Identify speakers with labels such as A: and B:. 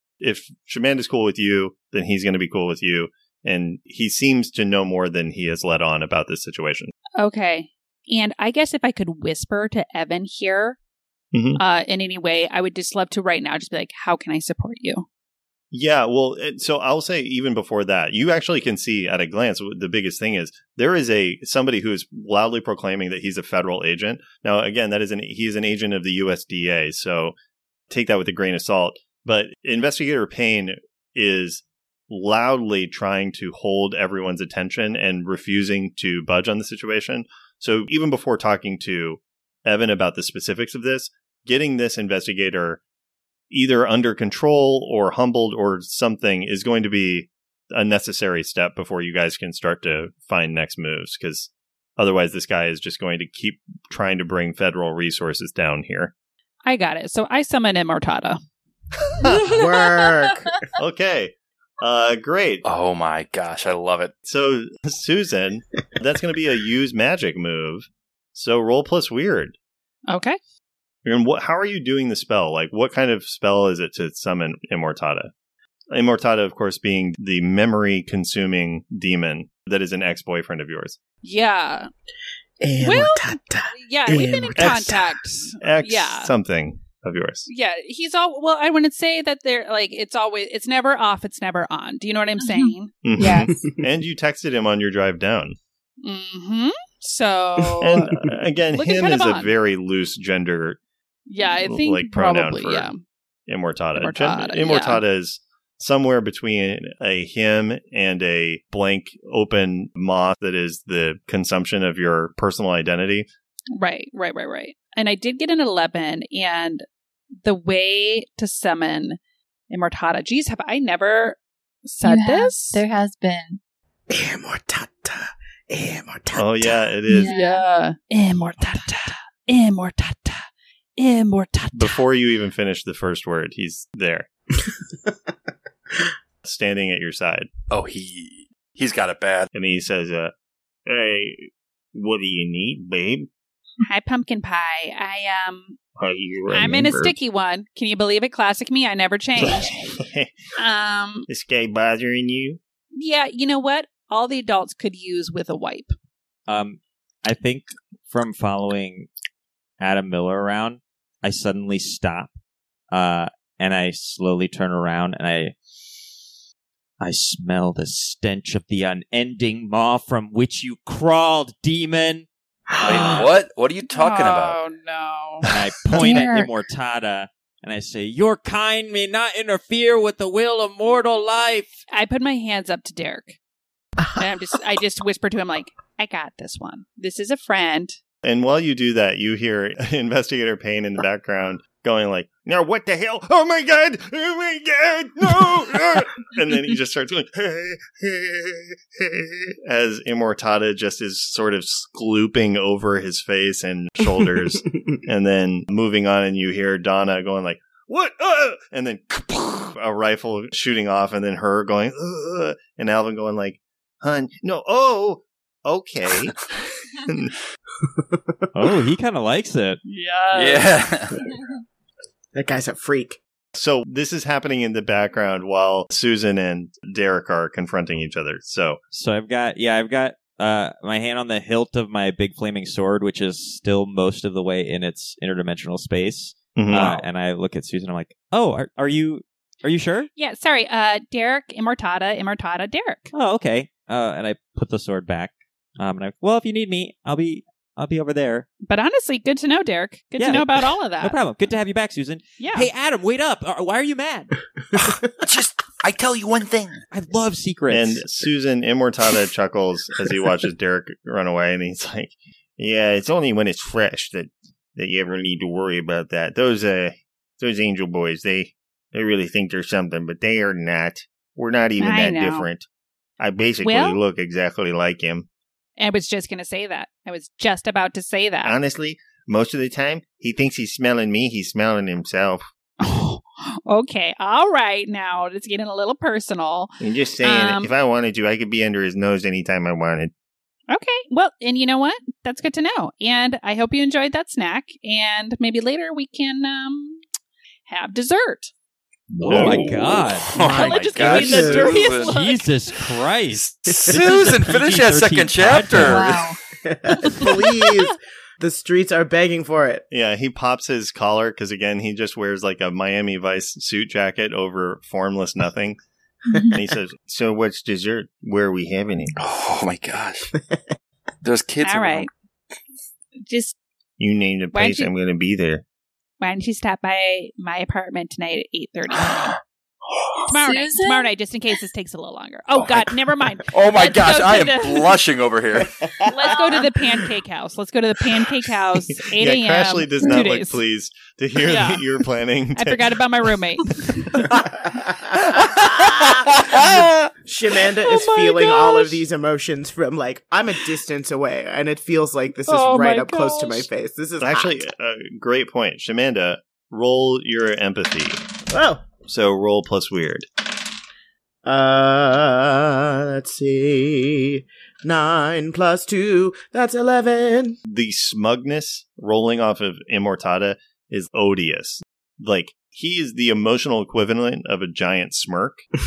A: if Shamanda's cool with you, then he's going to be cool with you. And he seems to know more than he has let on about this situation.
B: Okay. And I guess if I could whisper to Evan here
A: Mhm.
B: uh, in any way, I would just love to right now just be like, how can I support you?
A: Yeah, well, it- so I'll say even before that, you actually can see at a glance what the biggest thing is there is a somebody who is loudly proclaiming that he's a federal agent. Now, again, that is an he is an agent of the USDA, so take that with a grain of salt. But Investigator Payne is loudly trying to hold everyone's attention and refusing to budge on the situation. So even before talking to Evan about the specifics of this, getting this investigator either under control or humbled or something is going to be a necessary step before you guys can start to find next moves because otherwise this guy is just going to keep trying to bring federal resources down here
B: I got it. So I summon Immortata.
C: Work.
A: okay uh great
D: Oh my gosh, I love it.
A: so susan that's going to be a use magic move so roll plus weird
B: Okay.
A: and what how are you doing the spell like what kind of spell is it to summon immortata immortata of course being the memory consuming demon that is an ex-boyfriend of yours
B: Yeah.
C: Eh,
B: Well-
C: Immortata.
B: Yeah. We've been in
C: Immortata.
B: contact.
A: X
B: Yeah.
A: something of yours.
B: yeah he's all well i wouldn't say that they're like it's always it's never off it's never on do you know what i'm
E: Mhm.
B: saying
A: Mhm.
E: yes.
A: and you texted him on your drive down.
B: mm-hmm so
A: And uh, again,
B: Looking
A: him
B: kind of
A: is a
B: on.
A: very loose gender
B: yeah i think
A: like pronoun
B: probably
A: for-
B: yeah
A: immortata.
B: Immortata,
A: Gen- immortata is somewhere between a him and a blank open moth that is the consumption of your personal identity.
B: right right right right and i did get an 11 and the way to summon immortata geez have i never said
E: You have.
B: this
E: There has been.
C: Eh, Immortata. Immortata.
A: Oh yeah, it is.
E: Yeah.
B: yeah immortata immortata immortata
A: Before you even finish the first word, he's there. standing at your side.
D: Oh, he he's got it bad.
A: And he says, uh, Hey, what do you need, babe?
B: Hi, pumpkin pie. I um,
A: Are you
B: I'm in a
A: remember?"
B: sticky one. Can you believe it? Classic me. I never change. um,
A: this guy bothering you?
B: yeah, you know what? All the adults could use with a wipe.
F: Um, I think from following Adam Miller around, I suddenly stop, uh, and I slowly turn around, and I, I smell the stench of the unending maw from which you crawled, demon.
D: Wait, what? What are you talking
F: Ah.
D: about?
B: Oh no.
F: And I point at
E: Derek.
F: Immortata, and I say, "Your kind may not interfere with the will of mortal life."
B: I put my hands up to Derek, and I'm just I just whisper to him like, "I got this one. This is a friend."
A: And while you do that, you hear Investigator Payne in the background going like, "Now what the hell? Oh my god! Oh my god! No!" ah!" and then he just starts going as Immortata just is sort of glooping over his face and shoulders, and then moving on. And you hear Donna going like, "What?" Uh? And then a rifle shooting off, and then her going, "Ugh," and Alvin going like, "Hun, no, oh." Okay.
F: oh, he kind of likes it.
B: Yeah.
D: Yeah.
C: That guy's a freak.
A: So this is happening in the background while Susan and Derek are confronting each other. So
F: So I've got yeah, I've got uh my hand on the hilt of my big flaming sword, which is still most of the way in its interdimensional space. Uh, and I look at Susan. I'm like, oh, are, are you are you sure?
B: Yeah. Sorry. Uh, Derek Immortata Immortata Derek.
F: Oh, okay. Uh, and I put the sword back. Um, and I well, if you need me, I'll be I'll be over there.
B: But honestly, good to know Derek. Good
F: Yeah.
B: to know about all of that.
F: No problem. Good to have you back, Susan.
B: Uh, Yeah.
F: Hey, Adam, wait up. Uh, Why are you mad?
D: Just I tell you one thing.
F: I love secrets.
A: and Susan Immortata chuckles as he watches Derek run away, and he's like, "Yeah, it's only when it's fresh that that you ever need to worry about that. Those uh, those angel boys, they they really think they're something, but they are not. We're not even
B: I
A: that
B: know.
A: different. I basically
B: Well-
A: look exactly like him.
B: I was just gonna say that. I was just about to say that.
A: Honestly, most of the time, he thinks he's smelling me. He's smelling himself."
B: okay. All right. Now it's getting a little personal.
A: I'm just saying,
B: Um,
A: if I wanted to, I could be under his nose anytime I wanted.
B: Okay. Well, and you know what? That's good to know. And I hope you enjoyed that snack. And maybe later we can um have dessert.
F: oh my God.
C: my
B: Ella just gave me the
C: gosh.
B: dirtiest look.
F: Jesus Christ.
D: Susan, finish that second chapter.
B: Wow.
C: Please. The streets are begging for it.
A: Yeah, he pops his collar because again, he just wears like a Miami Vice suit jacket over formless nothing, and he says, "So what's dessert? Where are we having it?
D: Oh my gosh. There's kids
B: All
D: around.
B: right. Just
A: You name the
B: Why don't
A: place,
B: you-
A: I'm going to be there."
B: why don't you stop by my apartment tonight at eight thirty? Tomorrow night.
E: Susan?
B: Tomorrow night, just in case this takes a little longer. Oh,
D: Oh my
B: God, never mind.
D: Oh my
B: Let's
D: gosh,
B: go
D: I
B: to
D: am
B: the-
D: blushing over here.
B: Let's go to the pancake house. Let's go to the pancake house. Eight
A: yeah,
B: a.m.
A: Crashly does
B: two
A: not look
B: days.
A: pleased to hear
B: Yeah.
A: that you're planning.
B: I
A: to-
B: forgot about my roommate.
C: Shamanda
B: Oh
C: is
B: my
C: feeling all
B: gosh.
C: of these emotions from like I'm a distance away, and it feels like this is
B: Oh
C: right
B: my
C: up close to
B: gosh.
C: my face. This is
A: Actually,
C: hot.
A: a great point, Shamanda. Roll your empathy.
C: Oh,
A: So roll plus weird.
C: Uh, let's see. Nine plus two, that's eleven.
A: the smugness rolling off of Immortata is odious. Like he is the emotional equivalent of a giant smirk.